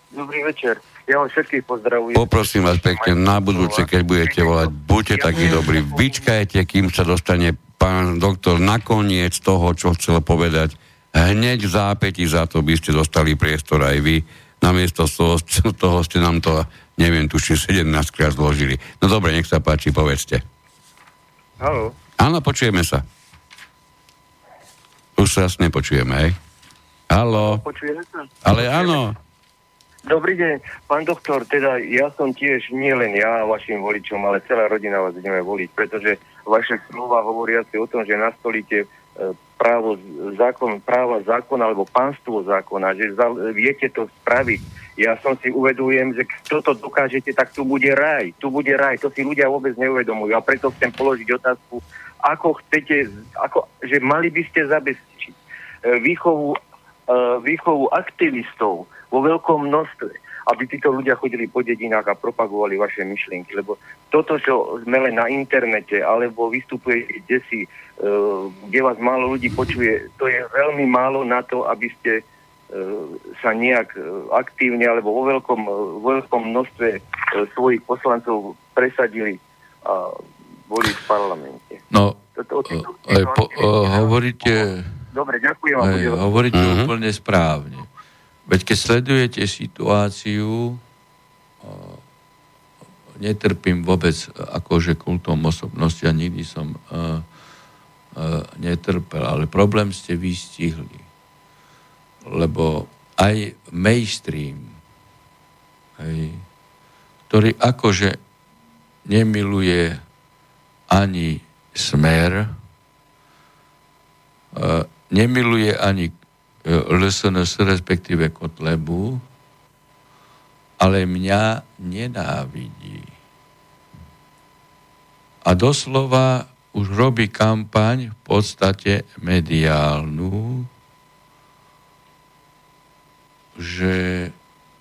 Dobrý večer. Ja vám všetkých pozdravujem. Poprosím vás pekne, na budúce, keď budete volať, buďte takí dobrí, vyčkajte, kým sa dostane pán doktor nakoniec toho, čo chcel povedať. Hneď v zápäti za to by ste dostali priestor aj vy namiesto toho, toho ste nám to, neviem, tuším, 17 krát zložili. No dobre, nech sa páči, povedzte. Halo. Áno, počujeme sa. Už sa jasne počujeme, hej? Halo. Počujeme sa? Ale áno. Dobrý deň, pán doktor, teda ja som tiež nie len ja vašim voličom, ale celá rodina vás ideme voliť, pretože vaše slova hovoria si o tom, že nastolíte e, právo, zákon, práva zákona alebo pánstvo zákona, že za, viete to spraviť. Ja som si uvedujem, že keď toto dokážete, tak tu bude raj. Tu bude raj. To si ľudia vôbec neuvedomujú. A preto chcem položiť otázku, ako chcete, ako, že mali by ste zabezpečiť e, výchovu, e, výchovu aktivistov vo veľkom množstve aby títo ľudia chodili po dedinách a propagovali vaše myšlienky. Lebo toto, čo sme len na internete, alebo vystupuje kde si, e, kde vás málo ľudí počuje, to je veľmi málo na to, aby ste e, sa nejak e, aktívne alebo vo veľkom, vo veľkom množstve svojich poslancov presadili a boli v parlamente. No, toto, to, aj po, hovoríte... Dobre, ďakujem. Aj, hovoríte uh-huh. úplne správne. Veď keď sledujete situáciu, netrpím vôbec akože kultom osobnosti a nikdy som netrpel, ale problém ste vystihli. Lebo aj mainstream, hej, ktorý akože nemiluje ani smer, nemiluje ani LSNS, respektíve Kotlebu, ale mňa nenávidí. A doslova už robí kampaň v podstate mediálnu, že